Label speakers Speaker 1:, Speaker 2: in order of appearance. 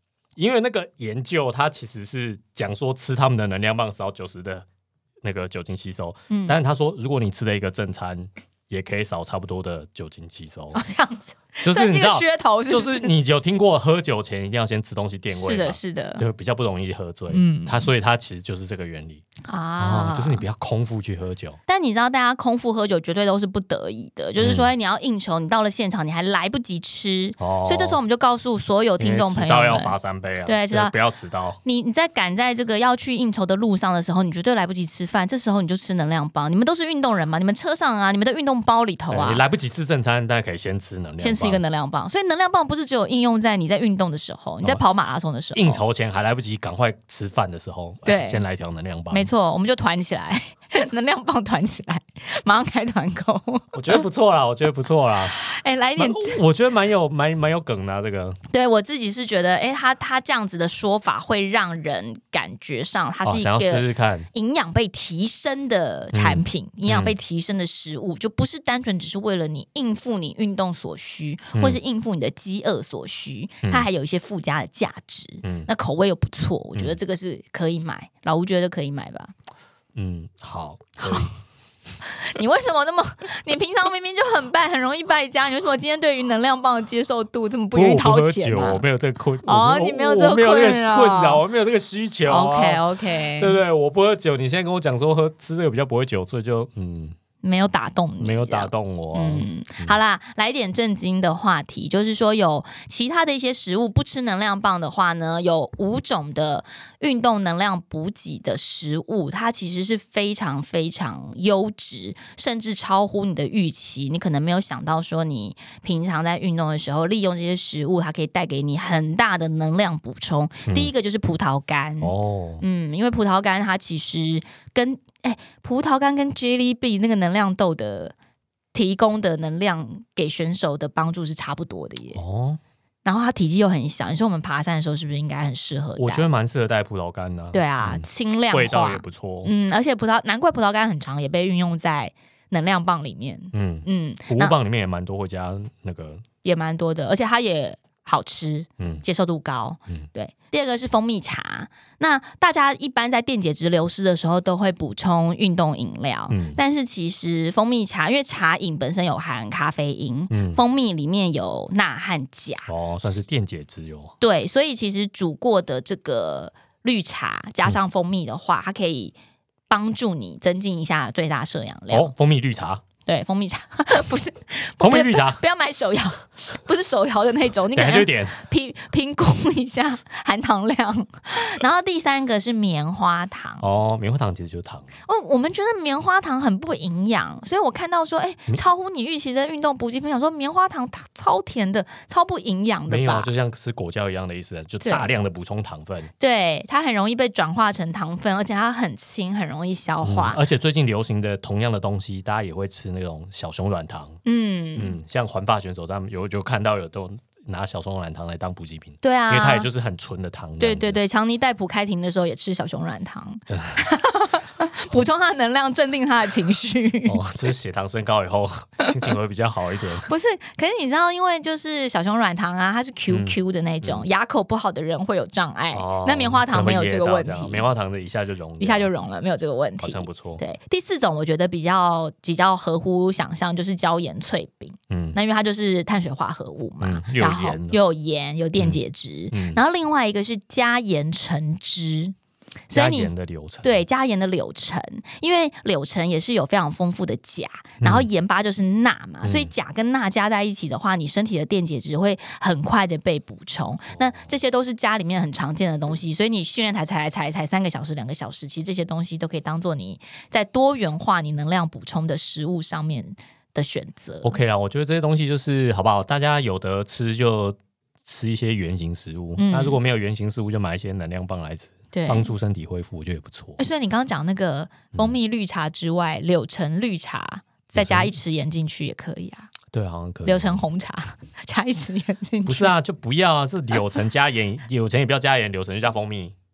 Speaker 1: 因为那个研究它其实是讲说吃他们的能量棒少九十的那个酒精吸收，
Speaker 2: 嗯
Speaker 1: 但是他说如果你吃了一个正餐，也可以少差不多的酒精吸收，
Speaker 2: 哦这样子，
Speaker 1: 就
Speaker 2: 这
Speaker 1: 是你
Speaker 2: 一
Speaker 1: 知
Speaker 2: 个
Speaker 1: 道，
Speaker 2: 噱头，
Speaker 1: 就
Speaker 2: 不
Speaker 1: 是你有听过喝酒前一定要先吃东西垫
Speaker 2: 是
Speaker 1: 胃
Speaker 2: 的，
Speaker 1: 嘛，
Speaker 2: 是的
Speaker 1: 就比较不容易喝醉，
Speaker 2: 嗯
Speaker 1: 它所以它其实就是这个原理
Speaker 2: 啊
Speaker 1: 啊，就是你不要空腹去喝酒，
Speaker 2: 但你知道，大家空腹喝酒绝对都是不得已的，就是说你要应酬，你到了现场你还来不及吃，
Speaker 1: 嗯哦
Speaker 2: 所以这时候我们就告诉所有听众朋
Speaker 1: 因为迟
Speaker 2: 友
Speaker 1: 到要罚
Speaker 2: 们。
Speaker 1: 三杯啊，
Speaker 2: 对知道
Speaker 1: 就不要迟到，
Speaker 2: 你你在赶在这个要去应酬的路上的时候，你绝对来不及吃饭，这时候你就吃能量包。你们都是运动人嘛，你们车上啊，你们的运动包里头
Speaker 1: 对
Speaker 2: 啊
Speaker 1: 哎你，来不及吃正餐，但可以先吃能量棒，哦
Speaker 2: 先吃一个能量棒。所以能量棒不是只有应用在你在运动的时候，你在跑马拉松的时候，
Speaker 1: 应。酬前还来不及赶快吃饭的时候，
Speaker 2: 对
Speaker 1: 哎先来一条能量棒。
Speaker 2: 没，错，我们就团起来， 能量棒团起来，马上开团购。
Speaker 1: 我觉得不错啦，我觉得不错啦，
Speaker 2: 哎、来一点
Speaker 1: 蛮我觉得蛮有蛮蛮有梗的啊、这个
Speaker 2: 对我自己是觉得，哎，他他这样子的说法会让人感觉上它
Speaker 1: 哦
Speaker 2: 是一
Speaker 1: 想要试嗯
Speaker 2: 个
Speaker 1: 试看。
Speaker 2: 营养被提升的产品，营养被
Speaker 1: 嗯
Speaker 2: 提升的食物，就不是单纯只是为了你应付你运动所需，或
Speaker 1: 嗯
Speaker 2: 是应付你的饥饿所需，它还有一些附加的价值。
Speaker 1: 嗯
Speaker 2: 那口味又不错，我觉得这个是可以买，老吴觉得可以买吧？
Speaker 1: 嗯，好，可以
Speaker 2: 你为什么那么？你平常明明就很败，很容易败家，你为什么今天对于能量棒的接受度这么 不
Speaker 1: 过
Speaker 2: 愿
Speaker 1: 我
Speaker 2: 意
Speaker 1: 不
Speaker 2: 掏
Speaker 1: 喝
Speaker 2: 钱
Speaker 1: 酒，
Speaker 2: 啊
Speaker 1: 我没有这个困。
Speaker 2: 哦
Speaker 1: 我
Speaker 2: 你没有
Speaker 1: 我
Speaker 2: 这个
Speaker 1: 我没有这个
Speaker 2: 困扰
Speaker 1: 困扰，我没有这个需求啊。
Speaker 2: ？OK OK，
Speaker 1: 对不对？我不喝酒，你现在跟我讲说喝吃这个比较不会酒醉，就嗯
Speaker 2: 没有打动你，
Speaker 1: 没有
Speaker 2: 这样
Speaker 1: 打动我啊。
Speaker 2: 嗯，好啦，来点正经的话题，就是说有其他的一些食物不吃能量棒的话呢，有五种的运动能量补给的食物，它其实是非常非常优质，甚至超乎你的预期。你可能没有想到说，你平常在运动的时候利用这些食物，它可以带给你很大的能量补充。第一个就是葡萄干。
Speaker 1: 嗯哦，
Speaker 2: 嗯，因为葡萄干它其实跟哎、葡萄干跟 Jelly Bean 那个能量豆的提供的能量给选手的帮助是差不多的耶。
Speaker 1: 哦，
Speaker 2: 然后它体积又很小，你说我们爬山的时候是不是应该很适合带？
Speaker 1: 我觉得蛮适合带葡萄干的、
Speaker 2: 对啊，
Speaker 1: 嗯
Speaker 2: 轻量
Speaker 1: 味道
Speaker 2: 化
Speaker 1: 也，不错。
Speaker 2: 嗯，而且葡萄难怪葡萄干很长，也被运用在能量棒里面，
Speaker 1: 嗯，
Speaker 2: 嗯，
Speaker 1: 谷物
Speaker 2: 那
Speaker 1: 棒里面也蛮多会加那个，
Speaker 2: 也蛮多的，而且它也好吃，
Speaker 1: 嗯，
Speaker 2: 接受度高。
Speaker 1: 嗯
Speaker 2: 对。第二个是蜂蜜茶，那大家一般在电解质流失的时候都会补充运动饮料，
Speaker 1: 嗯
Speaker 2: 但是其实蜂蜜茶，因为茶饮本身有含咖啡因，
Speaker 1: 嗯，
Speaker 2: 蜂蜜里面有钠和钾，
Speaker 1: 哦，算是电解质哦油。
Speaker 2: 对，所以其实煮过的这个绿茶加上蜂蜜的
Speaker 1: 嗯
Speaker 2: 话，它可以。帮助你增进一下最大摄氧量，
Speaker 1: 哦，蜂蜜绿茶，
Speaker 2: 对，蜂蜜茶 不是
Speaker 1: 蜂蜜绿茶，
Speaker 2: 不要买手摇，不是手摇的那嗯种，你可
Speaker 1: 等下
Speaker 2: 能
Speaker 1: 就点。
Speaker 2: 评 评估一下含糖量。然后第三个是棉花糖哦
Speaker 1: 哦，棉花糖其实就是糖，
Speaker 2: 我们觉得棉花糖很不营养，所以我看到说，哎，
Speaker 1: 嗯
Speaker 2: 超乎你预期的运动补给品，想说棉花糖它超甜的，超不营养
Speaker 1: 没
Speaker 2: 的
Speaker 1: 有
Speaker 2: 吧
Speaker 1: 啊，？就像吃果胶一样的意思，啊就
Speaker 2: 对
Speaker 1: 大量的补充糖分。
Speaker 2: 对，它很容易被转化成糖分，而且它很轻，很容易消
Speaker 1: 嗯
Speaker 2: 化。
Speaker 1: 而且最近流行的同样的东西，大家也会吃那种小熊软糖。
Speaker 2: 嗯，
Speaker 1: 嗯，像环发选手他们有就看到有都拿小熊软糖来当补给品，
Speaker 2: 对
Speaker 1: 因
Speaker 2: 啊，
Speaker 1: 为它也就是很纯的糖。
Speaker 2: 对对，对，强尼戴普开庭的时候也吃小熊软糖， 补充他的能量，镇定他的情绪。
Speaker 1: 哦， 吃血糖升高以后 心情会比较好一 点。
Speaker 2: 不是，可是你知道，因为就是小熊软糖啊，它是
Speaker 1: 嗯
Speaker 2: QQ 的那种，牙口不好的人会有障碍。哎
Speaker 1: 哦，
Speaker 2: 那棉花糖没有这个问
Speaker 1: 样
Speaker 2: 题，
Speaker 1: 棉花糖的一下就融掉，
Speaker 2: 一下就融了，没有这个问
Speaker 1: 好
Speaker 2: 题。
Speaker 1: 像不错。
Speaker 2: 对，第四种我觉得比较比较合乎想象，就是椒盐脆饼。
Speaker 1: 嗯
Speaker 2: 那因为它就是碳水化合物嘛，
Speaker 1: 嗯又有
Speaker 2: 然后
Speaker 1: 盐
Speaker 2: 又有盐，有电解质，
Speaker 1: 嗯，
Speaker 2: 然后另外一个是加盐橙汁，所以
Speaker 1: 加
Speaker 2: 你
Speaker 1: 盐的流程，
Speaker 2: 对，加盐的柳橙，因为柳橙也是有非常丰富的钾，然
Speaker 1: 嗯
Speaker 2: 后盐巴就是钠嘛，所以钾跟钠加在一起的话，你身体的电解质会很快的被补
Speaker 1: 哦
Speaker 2: 充。那这些都是家里面很常见的东西，所以你训练才才才才三个小时、两个小时，其实这些东西都可以当做你在多元化你能量补充的食物上面的选择。
Speaker 1: OK 啦，我觉得这些东西就是好不好？大家有得吃就吃一些原型食物，
Speaker 2: 嗯
Speaker 1: 那如果没有原型食物，就买一些能量棒来吃，
Speaker 2: 对。
Speaker 1: 帮助身体恢复，我觉得也不错
Speaker 2: 欸。所以你刚刚讲那个蜂蜜绿茶之外，柳橙绿茶再加一匙盐进去也可以啊，
Speaker 1: 嗯对，好像可以。
Speaker 2: 柳橙红茶 加一匙盐进去。
Speaker 1: 不是啊，就不要啊，是柳橙加盐，柳橙也不要加盐，柳橙就加蜂蜜，